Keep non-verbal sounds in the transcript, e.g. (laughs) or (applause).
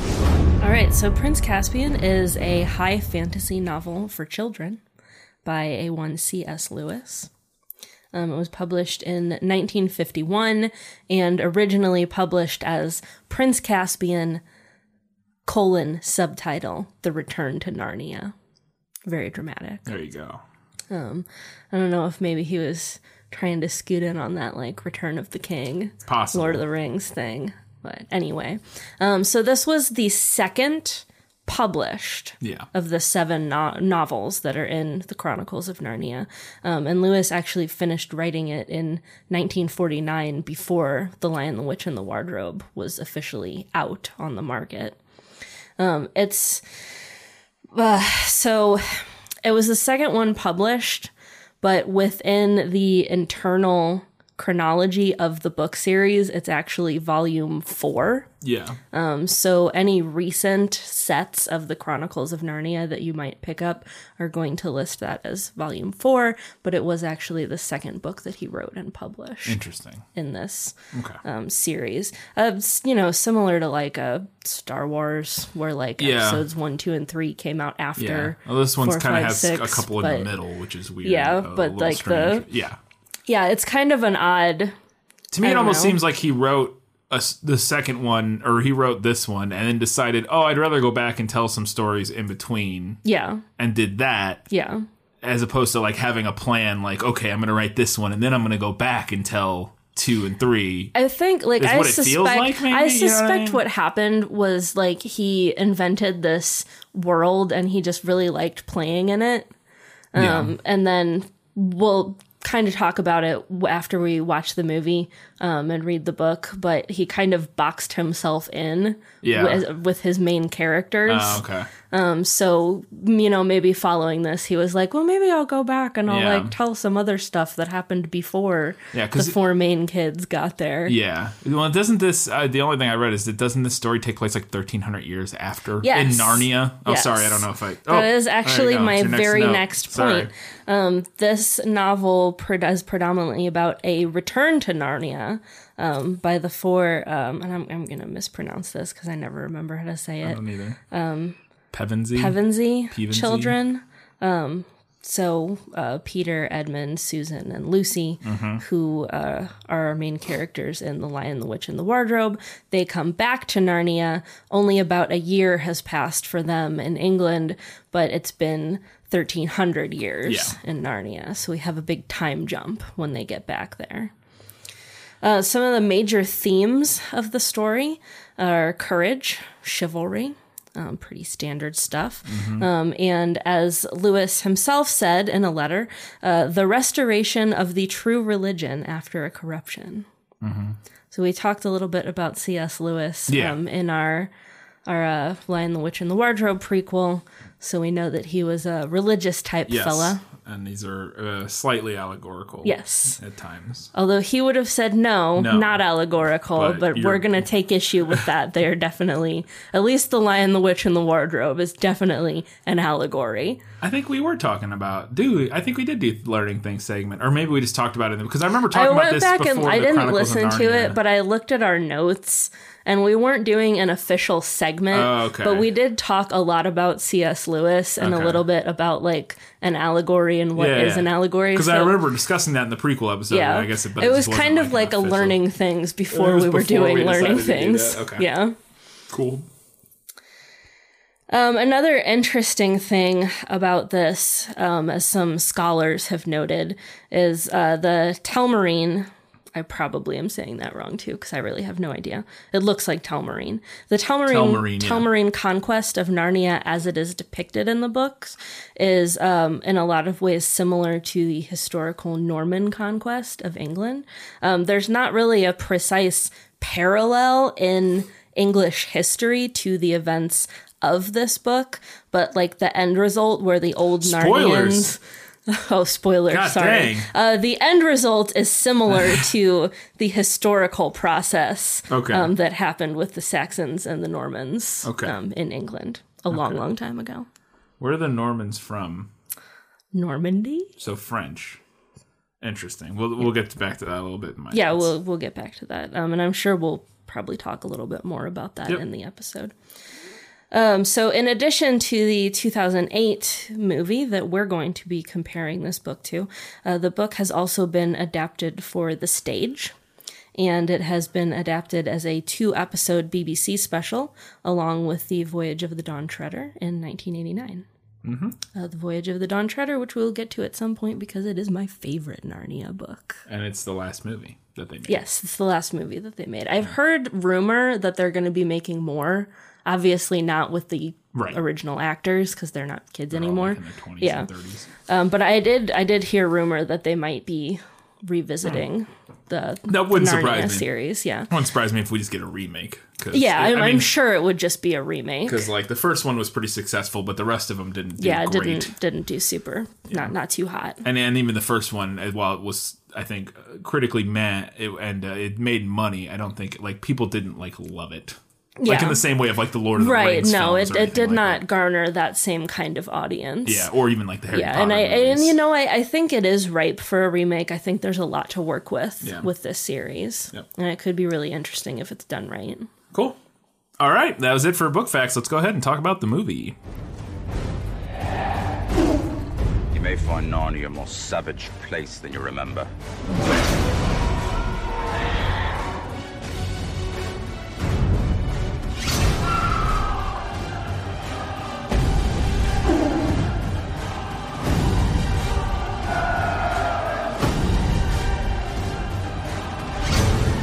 All right, so Prince Caspian is a high fantasy novel for children by A1 C.S. Lewis. Um, it was published in 1951 and originally published as Prince Caspian colon subtitle The Return to Narnia. Very dramatic. There you go. I don't know if maybe he was trying to scoot in on that like Return of the King. It's possible. Lord of the Rings thing. But anyway, um, so this was the second published yeah. of the seven no- novels that are in the Chronicles of Narnia. Um, and Lewis actually finished writing it in 1949 before The Lion, the Witch, and the Wardrobe was officially out on the market. Um, it's uh, so it was the second one published, but within the internal chronology of the book series, it's actually volume four. Yeah. So any recent sets of the Chronicles of Narnia that you might pick up are going to list that as volume four, but it was actually the second book that he wrote and published Interesting. in this Okay. um, series. Uh, s- you know, similar to like a Star Wars, where like Yeah. episodes one, two, and three came out yeah. after. Well, this one's four, kind of five, has a six, couple in but- the middle, which is weird. Yeah, a but, little like, the- strange. yeah. Yeah, it's kind of an odd. To me, it don't almost know. seems like he wrote a s the second one, or he wrote this one, and then decided, oh, I'd rather go back and tell some stories in between, Yeah, and did that, yeah, as opposed to like having a plan, like, okay, I'm going to write this one, and then I'm going to go back and tell two and three. I think like Is I what it feels suspect like, maybe? You know I what I suspect mean? what happened was like he invented this world and he just really liked playing in it. Um, and then we'll kind of talk about it w- after we watch the movie um, and read the book. But he kind of boxed himself in Yeah. wi- with his main characters. Um, Oh, okay. So, you know, maybe following this, he was like, well, maybe I'll go back and I'll Yeah. like tell some other stuff that happened before Yeah, the 'cause- four main kids got there. Yeah. Well, doesn't this? Uh, the only thing I read is that doesn't this story take place like 1300 years after Yes. in Narnia? Oh, Yes. sorry, I don't know if I. Oh, That is there you actually go. my It's your very note. next Sorry. point. Um, this novel pred- is predominantly about a return to Narnia um, by the four, um, and I'm, I'm going to mispronounce this because I never remember how to say I it. don't either. Um, Pevensey. Pevensey Pevensey. children. Um, so uh, Peter, Edmund, Susan, and Lucy, who uh, are our main characters in The Lion, the Witch, and the Wardrobe, they come back to Narnia. Only about a year has passed for them in England, but it's been 1300 years in Narnia. So we have a big time jump when they get back there. Uh, some of the major themes of the story are courage, chivalry, um, pretty standard stuff. Mm-hmm. Um, and as Lewis himself said in a letter, uh, the restoration of the true religion after a corruption. So we talked a little bit about C.S. Lewis Mm-hmm. Yeah. um, in our our uh, Lion, the Witch, and the Wardrobe prequel. So we know that he was a religious type Yes. fella. And these are uh, slightly allegorical. Yes. At times. Although he would have said no, No. not allegorical, But but, you're- we're going to take issue with that. They are definitely, at least The Lion, the Witch, and the Wardrobe is definitely an allegory. I think we were talking about. Do I think we did do the learning things segment, or maybe we just talked about it because I remember I talking about went this back and before I the didn't Chronicles of listen to Narnia. it, but I looked at our notes and we weren't doing an official segment. Oh, okay. But we did talk a lot about C.S. Lewis and Okay. a little bit about like an allegory and what is Yeah, yeah. an allegory. because I So- remember discussing that in the prequel episode. Yeah, and I guess it, but it was just wasn't, kind of like, an a official- learning things It before was we were before doing we decided learning to do that. things. Okay. Yeah. Cool. Um, another interesting thing about this, um, as some scholars have noted, is uh, the Telmarine. I probably am saying that wrong too, because I really have no idea. It looks like Telmarine. The Telmarine, Telmarine, yeah. Telmarine conquest of Narnia, as it is depicted in the books, is um, in a lot of ways similar to the historical Norman conquest of England. Um, there's not really a precise parallel in English history to the events of this book, but like the end result where the old Spoilers. Narnians. (laughs) Oh, spoilers! God sorry. dang. Uh, the end result is (laughs) similar to the historical process Okay. um, that happened with the Saxons and the Normans Okay. um, in England a long, long time ago. Where are the Normans from? Normandy? So French. Interesting. We'll we'll get back to that a little bit. In my Yeah, notes. we'll we'll get back to that, um, and I'm sure we'll probably talk a little bit more about that Yep. in the episode. Um, so, in addition to the 2008 movie that we're going to be comparing this book to, uh, the book has also been adapted for the stage, and it has been adapted as a two-episode BBC special, along with the Voyage of the Dawn Treader in 1989. Mm-hmm. Uh, the Voyage of the Dawn Treader, which we'll get to at some point because it is my favorite Narnia book. and it's the last movie that they made. Yes, it's the last movie that they made. I've heard rumor that they're going to be making more. Obviously, not with the Right. original actors because they're not kids They're all, like, anymore. in their 20s Yeah. and 30s. Um, but I did, I did hear rumor that they might be revisiting the Hmm. That wouldn't Narnia surprise me. series. Yeah, Wouldn't surprise me if we just get a remake. 'cause yeah. it- I'm, I I'm mean, sure it would just be a remake. because like the first one was pretty successful, but the rest of them didn't. Do Yeah, it great. didn't didn't do super. Not not too hot. and and even the first one, uh, while it was I think uh, critically meh, it, and uh, it made money. I don't think like people didn't like love it. Like Yeah. in the same way of like the Lord of the Right? Rings. No, films it or it anything did like not that. garner that same kind of audience. Yeah, or even like the Harry yeah Potter. and i and movies. you know I, I think it is ripe for a remake i think there's a lot to work with Yeah. with this series Yep. and it could be really interesting if it's done right Cool. All right, that was it for book facts. Let's go ahead and talk about the movie. You may find Narnia a more savage place than you remember.